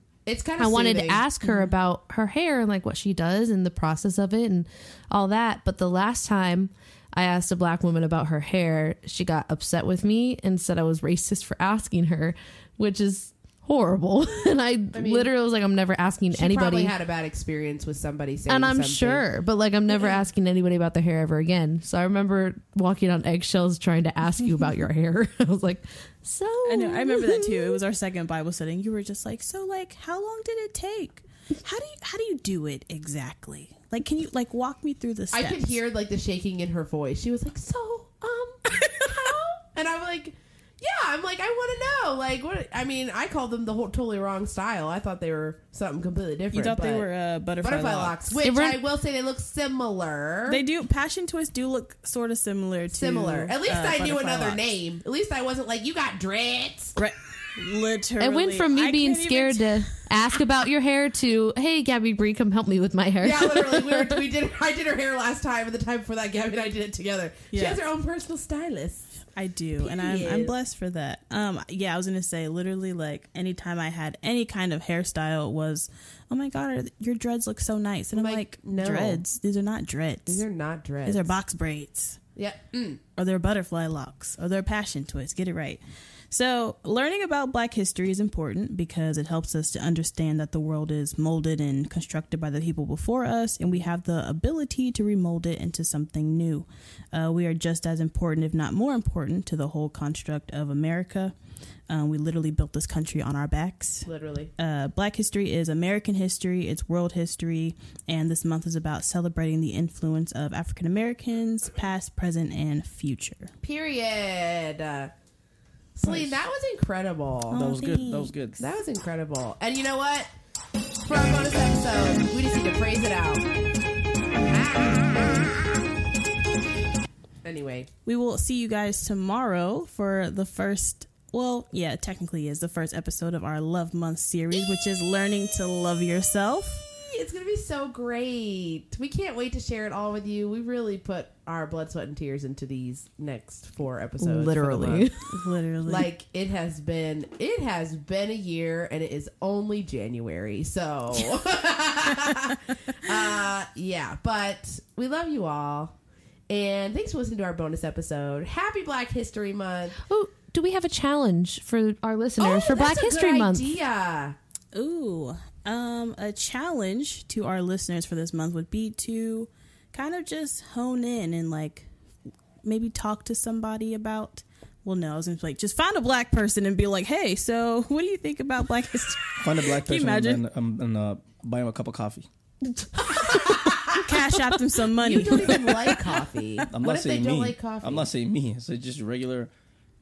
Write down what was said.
It's kind of I wanted soothing. to ask her mm-hmm. about her hair and like what she does and the process of it and all that. But the last time I asked a black woman about her hair, she got upset with me and said I was racist for asking her, which is horrible. and I, mean, literally was like, I'm never asking She anybody. probably had a bad experience with somebody saying and I'm something. sure, but like I'm never asking anybody about their hair ever again. So I remember walking on eggshells trying to ask you about your hair. I was like, so I know I remember that too. It was our second Bible study. You were just like, so like, how long did it take? How do you how do you do it exactly? Like, can you like walk me through the I could hear like the shaking in her voice. She was like, "So, um, how?" And I'm like, "Yeah." I'm like, "I want to know." Like, what? I mean, I called them the whole totally wrong style. I thought they were something completely different. You thought they but- were uh, butterfly, butterfly locks. locks, which I will say they look similar. They do. Passion twists do look sort of similar to similar. At least uh, I knew another locks. name. At least I wasn't like, "You got dreads." Right. Literally, it went from me I being can't even scared to ask about your hair to, hey, Gabby Bree, come help me with my hair. Yeah, literally. We, were, we did. I did her hair last time, and the time before that, Gabby and I did it together. She has her own personal stylist. I do, and I'm I'm blessed for that. Um, yeah, I was gonna say literally like anytime I had any kind of hairstyle was, oh my god, are- your dreads look so nice, and I'm Like, like, no. dreads. These are not dreads. These are not dreads. These are box braids, Yeah. Mm. or they're butterfly locks, or they're passion twists. Get it right. So, learning about Black history is important because it helps us to understand that the world is molded and constructed by the people before us, and we have the ability to remold it into something new. Uh, we are just as important, if not more important, to the whole construct of America. Um, we literally built this country on our backs. Literally. Uh, Black history is American history, it's world history, and this month is about celebrating the influence of African Americans, past, present, and future. Period. Celine, that was incredible. That was good. That was good. That was incredible. And you know what? For our bonus episode, we just need to praise it out. Ah. Anyway, We will see you guys tomorrow for the first, well, yeah, technically is the first episode of our Love Month series, which is learning to love yourself. It's going to be so great. We can't wait to share it all with you. We really put our blood, sweat, and tears into these next four episodes. Literally. Literally. like it has been it has been a year and it is only january so uh yeah but we love you all and thanks for listening to our bonus episode happy black history month Oh, do we have a challenge for our listeners Oh, for Black a History good Month? idea. Ooh, Um, a challenge to our listeners for this month would be to kind of just hone in and like maybe talk to somebody about. Well, no, I was gonna be like just find a black person and be like, "Hey, so what do you think about Black History?" Find a black Can you person imagine? and, um, and uh, buy him a cup of coffee. Cash out them some money. You don't even like coffee. I'm what not if they saying don't me. like coffee? I'm not saying me. It's just regular,